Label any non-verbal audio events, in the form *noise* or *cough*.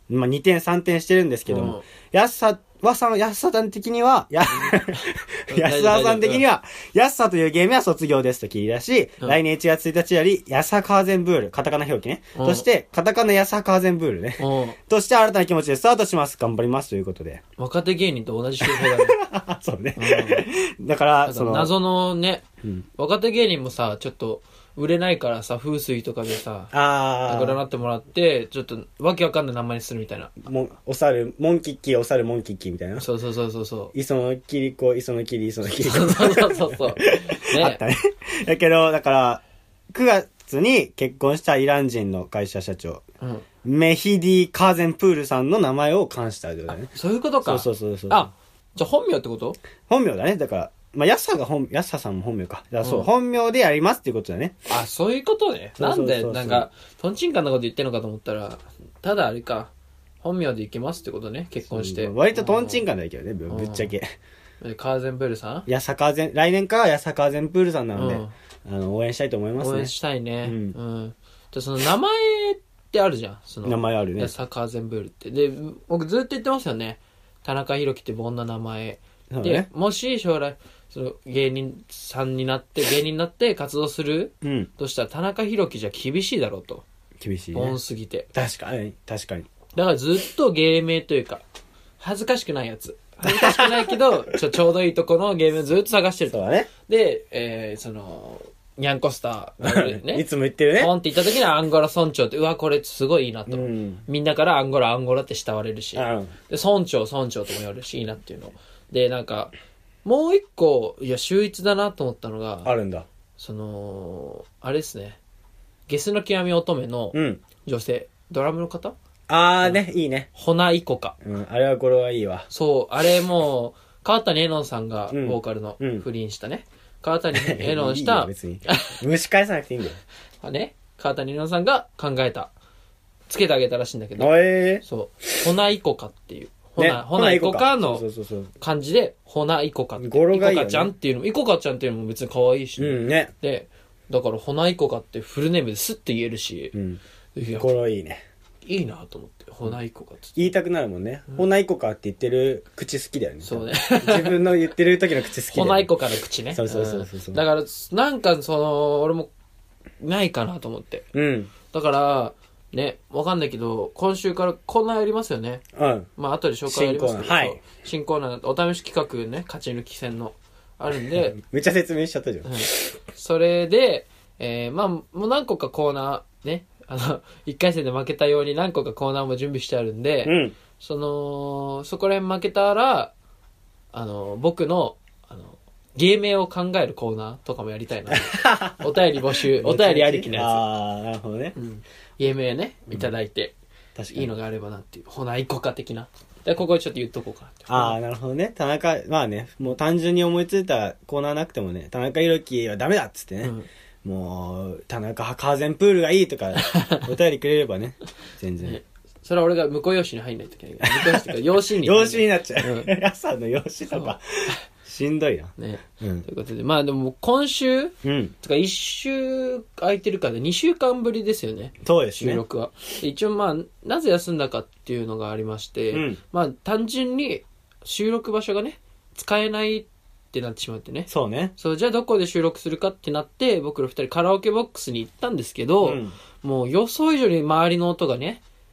まあ2点3点してるんですけどうんも、安さ、和さん、安ささん的には、や、 *laughs* 安田さん的には、安さというゲームは卒業ですと切り出し、うん来年1月1日より、安さカーゼンブール、カタカナ表記ね。うんとして、カタカナ安さカーゼンブールね。おうとして新たな気持ちでスタートします。頑張ります。ということで。 *laughs* 若手芸人と同じ手法だね。あそうね。だから、その、謎のね、うん若手芸人もさ、ちょっと売れないからさ、風水とかでさ、あ占ってもらって、ちょっとわけわかんない名前にするみたいな。あ、もう、お猿、モンキッキー、お猿、モンキッキーみたいな。そうそうそうそうそう。磯野キリコ、磯野キリ、磯野キリコ。そうそうそうそうそう。ね。あったね。 *laughs* だけど、だから、9月に結婚したイラン人の会社社長、うん、メヒディ・カーゼンプールさんの名前を冠したってことだね。そういうことそか。うそうそうそう。あ、じゃあ本名ってこと本名だね。だから、まあ、安さが本、安ささんも本名か。だからそう、うん本名でやりますっていうことだね。あ、そういうことね。そうなそんうそうで、そうなんか、とんちんかんなこと言ってんのかと思ったら、ただあれか、本名で行きますってことね、結婚して。割とトンチンカンだけどね、ぶぶっちゃけ。うん。カーゼンブールさん安さカーゼン、来年から安さカーゼンプールさんなので、うんあの、応援したいと思います応ね援。したいね。ううんん。じゃあその名前ってあるじゃん。その名前あるね安田カーゼンブールって。で、僕ずっと言ってますよね。田中裕樹って凡な名前。そうだでね。、もし将来、その芸人さんになって、芸人になって活動するうん。としたら田中裕樹じゃ厳しいだろうと。厳しいね凡。すぎて。確かに、確かに。だからずっと芸名というか、恥ずかしくないやつ。恥ずかしくないけど、 *laughs* ちょちょうどいいとこの芸名をずっと探してるそうと。だね。で、えー、その、ニャンコスター、 *laughs* いね、つも言ってるねポ。ンって言った時にアンゴラ村長って、うわ、これすごいいいなと。うん。みんなからアンゴラ、アンゴラって慕われるし、あで村長、村長とも言われるし、いいなっていうの。で、なんか、もう一個、いや、秀逸だなと思ったのが、あるんだ。その、あれですね、ゲスの極み乙女のうん。女性、ドラムの方あーね、いいね。ホナイコカ。うん。あれはこれはいいわ。そう、あれもう、川谷絵音さんが、うんボーカルのうん、不倫したね。川谷絵い音 *laughs* いしよた、別に。蒸し返さなくてい *laughs* いんだよ。ね、川谷絵音さんが考えた、つけてあげたらしいんだけど、あえそう、ほないこかっていう。ー。ほな、ほないこかのそうそうそうそ漢字で、ほないこかって。語呂がいいよねこかちゃんっていうのも、いこかちゃんっていうのも別に可愛いう。しね、うんね。で、だから、ほないこかってフルネームですって言えるしう、ん。いやこれはいいね。いいなと思って、ほないこかって。言いたくなるもんね。ほないこかって言ってる口好きだよね。そうね。自分の言ってる時の口好きだほよね。ないこかの口ね。そうそうそうそうそうんだから、なんかその、俺も、ないかなと思って。うん。だから、ね、わかんないけど、今週からこんなやりますよね。うん。まあ、後で紹介やりますけど、新コーナーはいそう新コーナー、お試し企画ね、勝ち抜き戦の、あるんで、めっちゃ説明しちゃったじゃんうん。それで、えーまあ、もう何個かコーナー、ね、あの、1回戦で負けたように何個かコーナーも準備してあるんで、うん。その、そこら辺負けたら、あの、僕の、あの、芸名を考えるコーナーとかもやり *laughs* たいな。お便り募集、お便りありきのやああ、なるほどねつ。。うん。芸名ね、いただいて、確かいいにの。があればなっていう。ほな、一個か的な。で、ここでちょっと言っとこうかなって。ああ、なるほどね。田中、まあね、もう単純に思いついたコーナーなくてもね、田中裕樹はダメだっつってね、うんもう、田中カーゼンプールがいいと *laughs* か、お便りくれればね、全然ね。それは俺が婿養子に入んないといけないから。婿養子とい *laughs* うか、養子に。養子になっちゃうう。ん *laughs* ヤさんの養子とか、しんどいな。ね。うん。ということで、まあでも今週、うん。とか1週空いてるから2週間ぶりですよね。そうです収ね。録は。で一応まあ、なぜ休んだかっていうのがありまして、うんまあ単純に収録場所がね、使えないってなってしまってね。そうね。そう、じゃあどこで収録するかってなって、僕ら二人カラオケボックスに行ったんですけど、うんもう予想以上に周りの音がね、